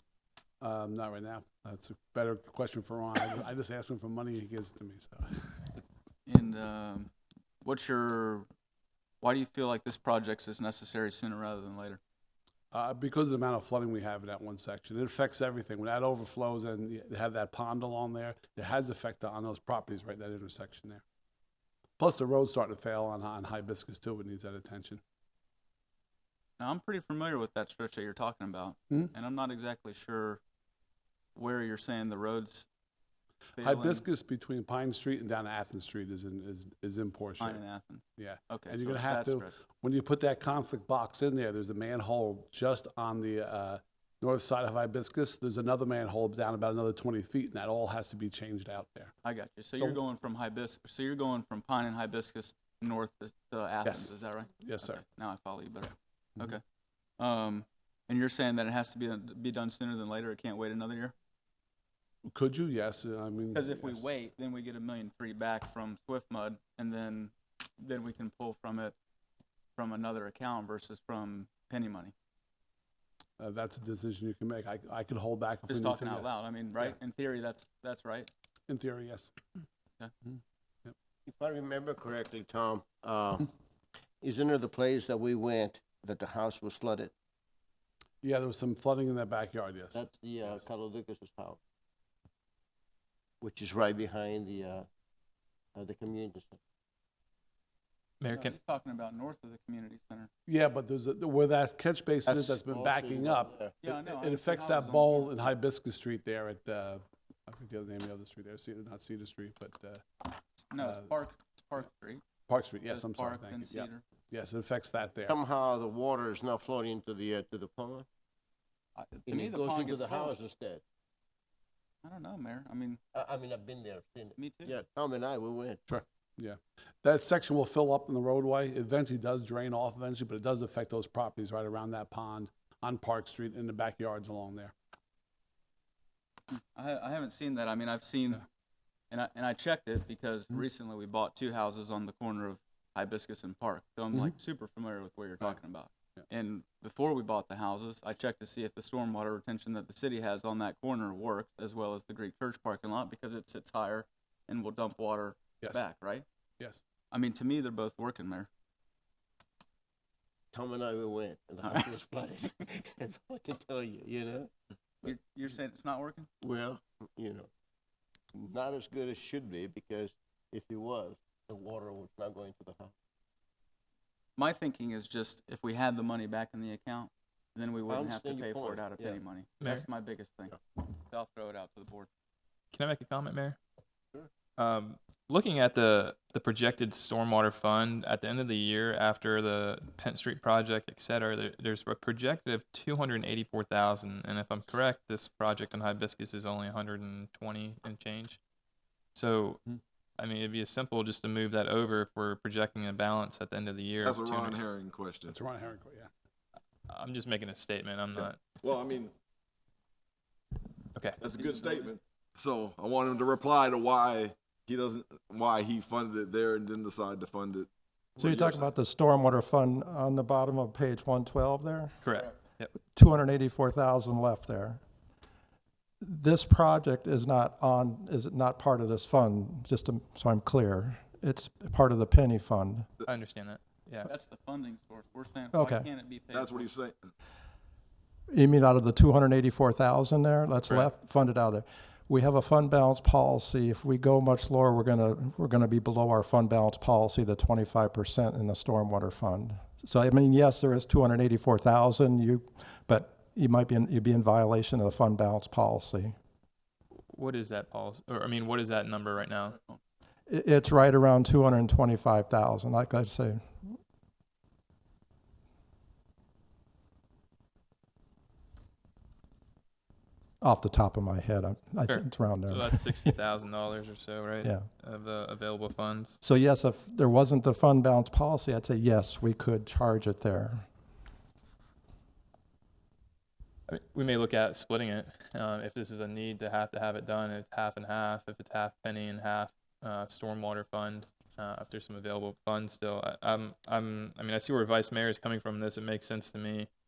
Um, not right now. That's a better question for Ron. I- I just asked him for money, he gives it to me, so. And um, what's your, why do you feel like this project is necessary sooner rather than later? Uh, because of the amount of flooding we have in that one section, it affects everything. When that overflows and you have that pond along there, it has effect on those properties right that intersection there. Plus, the road's starting to fail on, on Hibiscus too. It needs that attention. Now, I'm pretty familiar with that stretch that you're talking about, Mhm. and I'm not exactly sure where you're saying the roads. failing Hibiscus between Pine Street and down to Athens Street is in is, is in poor shape. Pine and Athens. Yeah. Okay. And so you're gonna it's have that to, stretch. when you put that conflict box in there, there's a manhole just on the uh, north side of Hibiscus. There's another manhole down about another 20 feet, and that all has to be changed out there. I got you. So, So- you're going from hibiscus. So you're going from pine and hibiscus north to, to Athens. Is that right? Yes, sir. Okay, Now I follow you better. Mhm. Okay. Um, and you're saying that it has to be be done sooner than later. It can't wait another year. Could you? Yes. Uh, I mean, Because if we yes. wait, then we get a million three back from Swift Mud, and then then we can pull from it from another account versus from penny money. Uh, that's a decision you can make. I, I could hold back if Just we need talking to, out yes. loud. I mean, right? In theory, that's that's right. In theory, yes. If I remember correctly, Tom, uh, isn't it the place that we went that the house was flooded? Yeah, there was some flooding in that backyard, yes. That's the uh, Yes. Carlo Lucas's house, which is right behind the uh, uh, the community. center. No, he's talking about north of the community center. yeah, but there's a, where that catch basin is that's been also backing right up. there. Yeah, I it, know, I it see affects houses that on- bowl in Hibiscus Street there at, uh, I think the other name of the other street there, Cedar, not Cedar Street, but uh, No, it's Uh, Park Park Street. Park Street. Yes, It's I'm sorry. Park, Thank then you. Yeah. Cedar. Yes, it affects that there. Somehow the water is now flowing into the uh, to the pond, I- To and me, it the goes pond into gets the full. house instead. I don't know, Mayor. I mean, I, I mean, I've been there, seen it. me too. Yeah, Tom and I, we went. That section will fill up in the roadway. It Eventually does drain off eventually, but it does affect those properties right around that pond on Park Street and the backyards along there. I, ha- I haven't seen that. I mean, I've seen, Yeah. and I and I checked it because Mhm. recently we bought two houses on the corner of Hibiscus and Park, so I'm like super familiar with what you're Mm-hmm. Right. talking about. Yeah. And before we bought the houses, I checked to see if the stormwater retention that the city has on that corner worked, as well as the Greek Church parking lot, because it sits higher and will dump water Yes. back. Right? Yes. I mean, to me, they're both working, Mayor. Tom and I, we went, and the All house right. was flooded. That's all I can tell you. You know. You're, you're saying it's not working? Well, you know, not as good as should be because if it was, the water was not going to the house. My thinking is just if we had the money back in the account, then we wouldn't have to understand your pay for it point, out of yeah. penny money. Mayor? That's my biggest thing. So I'll throw it out to the board. Can I make a comment, Mayor? Sure. Um, looking at the the projected stormwater fund at the end of the year after the Penn Street project, et cetera, there, there's a projected of two hundred eighty four thousand, and if I'm correct, this project on Hibiscus is only one hundred and twenty and change. So, Hmm. I mean, it'd be as simple just to move that over if we're projecting a balance at the end of the year. That's a of Ron 200 Herring question. That's Ron Herrick, yeah. I'm just making a statement. I'm not. Well, I mean, Okay. that's a good statement. So I want him to reply to why he doesn't, why he funded it there and then decide to fund it. So you're talking about the stormwater fund on the bottom of page one twelve there, Correct. Yep. two hundred and eighty-four thousand left there. This project is not on, is not part of this fund, just to- so I'm clear. It's part of the penny fund. I understand that. Yeah. That's the funding source. We're saying, why Okay. can't it be paid? That's what for? he's saying. You mean out of the two hundred and eighty-four thousand there, that's Correct. left, funded out of there? We have a fund balance policy. If we go much lower, we're gonna, we're gonna be below our fund balance policy, the twenty-five percent in the stormwater fund. So I mean, yes, there is two hundred and eighty-four thousand, you, but you might be, in- you'd be in violation of the fund balance policy. What is that, Paul? Or I mean, what is that number right now? I it's right around two hundred and twenty-five thousand, like I say. Off the top of my head, I, I Sure. think it's around there. So that's sixty thousand dollars or so, right? Yeah. Of uh, available funds. So yes, if there wasn't the fund balance policy, I'd say yes, we could charge it there. I mean, we may look at splitting it um, if this is a need to have to have it done. If it's half and half, if it's half penny and half uh, stormwater fund, uh, if there's some available funds still. I, I'm, I'm, I mean, I see where Vice Mayor is coming from. This it makes sense to me